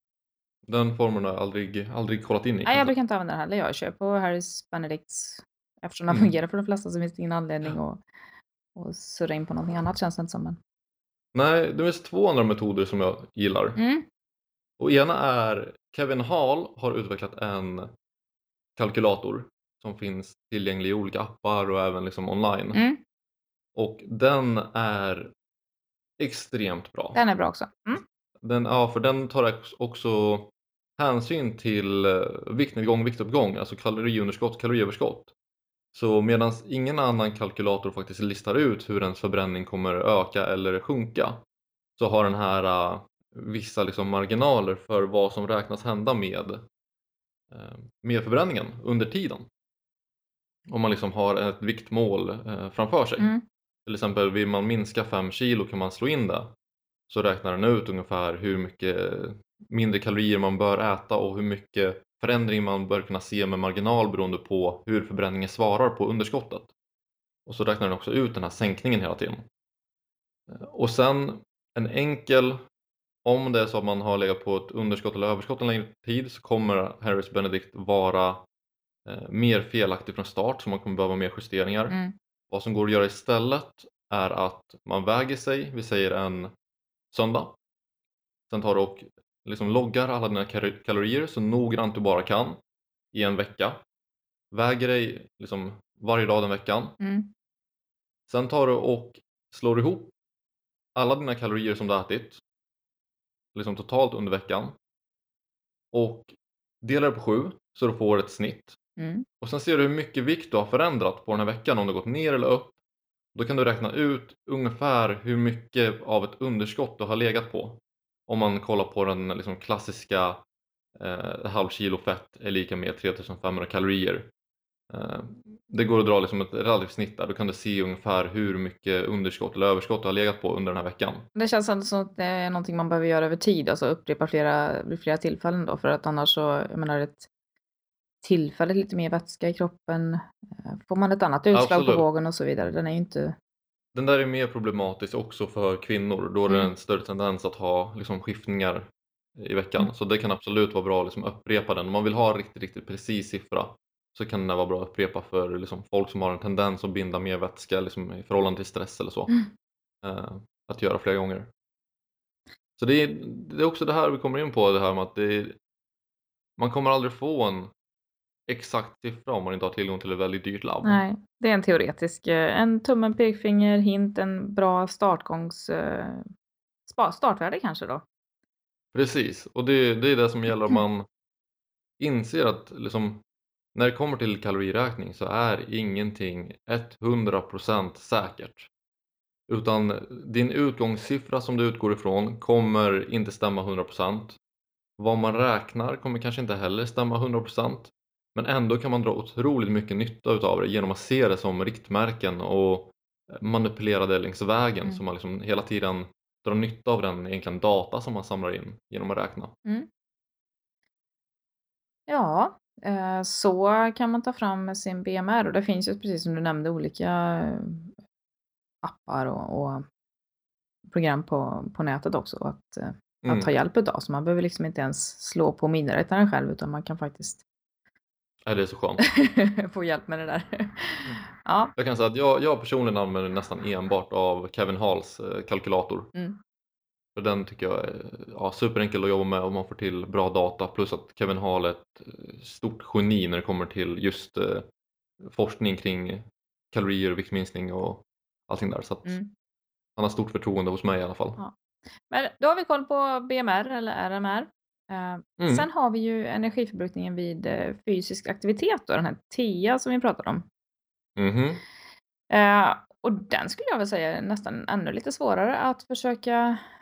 Den formen har jag aldrig, aldrig kollat in i. nej, jag brukar inte använda den heller. Jag kör på Harris Benedicts. Eftersom den Mm. fungerar för de flesta så finns det ingen anledning att, att surra in på någonting annat känns det inte som. Men... Nej, det finns två andra metoder som jag gillar. Mm, Och ena är Kevin Hall har utvecklat en kalkylator som finns tillgänglig i olika appar och även liksom online. mm, Och den är extremt bra. den är bra också. Mm, Den, ja, för den tar också hänsyn till eh, viktnedgång, viktuppgång, alltså kaloriunderskott, kaloriöverskott. Så medan ingen annan kalkylator faktiskt listar ut hur ens förbränning kommer öka eller sjunka så har den här uh, vissa liksom marginaler för vad som räknas hända med, uh, med förbränningen under tiden. Om man liksom har ett viktmål uh, framför sig. mm, Till exempel vill man minska 5 kilo kan man slå in det. Så räknar den ut ungefär hur mycket mindre kalorier man bör äta och hur mycket förändring man bör kunna se med marginal beroende på hur förbränningen svarar på underskottet. Och så räknar den också ut den här sänkningen hela tiden. Och sen en enkel, om det är så att man har legat på ett underskott eller överskott en längre tid så kommer Harris Benedict vara eh, mer felaktig från start så man kommer behöva mer justeringar. mm, Vad som går att göra istället är att man väger sig, vi säger en söndag. Sen tar du och liksom loggar alla dina kal- kalorier så noggrant du bara kan i en vecka. Väger dig liksom varje dag den veckan. mm, Sen tar du och slår ihop alla dina kalorier som du ätit liksom totalt under veckan och delar det på sju så du får ett snitt. mm. Och sen ser du hur mycket vikt du har förändrat på den här veckan, om du gått ner eller upp. Då kan du räkna ut ungefär hur mycket av ett underskott du har legat på. Om man kollar på den liksom klassiska eh, halv kilo fett är lika med 3500 kalorier. Eh, det går att dra liksom ett relativt snitt där, då kan du se ungefär hur mycket underskott eller överskott du har legat på under den här veckan. Det känns ändå som att det är någonting man behöver göra över tid, alltså upprepa flera, vid flera tillfällen då, för att annars så, jag menar ett tillfälligt lite mer vätska i kroppen, eh, får man ett annat utslag Absolut. på vågen och så vidare. Den är ju inte... Den där är mer problematisk också för kvinnor. Då är det Mm. en större tendens att ha liksom, skiftningar i veckan. Mm. Så det kan absolut vara bra att liksom, upprepa den. Om man vill ha riktigt, riktigt precis siffra så kan den vara bra att upprepa för liksom, folk som har en tendens att binda mer vätska liksom, i förhållande till stress eller så. Mm. Eh, att göra flera gånger. Så det är, det är också det här vi kommer in på, det här med att är, man kommer aldrig få en exakt siffra om man inte har tillgång till ett väldigt dyrt labb. Nej, det är en teoretisk, eh, en tumme, en pekfinger, hint, en bra startgångs... eh, Startvärde kanske då. Precis, och det, det är det som gäller om man inser att liksom, när det kommer till kaloriräkning så är ingenting 100% säkert. Utan din utgångssiffra som du utgår ifrån kommer inte stämma 100%. Vad man räknar kommer kanske inte heller stämma 100%. Men ändå kan man dra otroligt mycket nytta utav det genom att se det som riktmärken och manipulera det längs vägen Mm. så man liksom hela tiden drar nytta av den egentligen data som man samlar in genom att räkna. Ja, eh, så kan man ta fram sin BMR och det finns ju precis som du nämnde olika eh, appar och, och program på, på nätet också att, Mm. att ta hjälp av. Så man behöver liksom inte ens slå på miniräknaren själv utan man kan faktiskt Ja, det är så skönt. få hjälp med det där. ja, Jag kan säga att jag, jag personligen använder nästan enbart av Kevin Halls eh, kalkylator. Mm. För den tycker jag är ja, superenkel att jobba med och man får till bra data plus att Kevin Hall är ett eh, stort geni när det kommer till just eh, forskning kring kalorier, viktminskning och allting där. Så mm. han har stort förtroende hos mig i alla fall. Ja. Men då har vi koll på BMR eller RMR. Eh, Mm. Sen har vi ju energiförbrukningen vid eh, fysisk aktivitet då, den här TIA som vi pratade om. Eh, och den skulle jag väl säga är nästan ännu lite svårare att försöka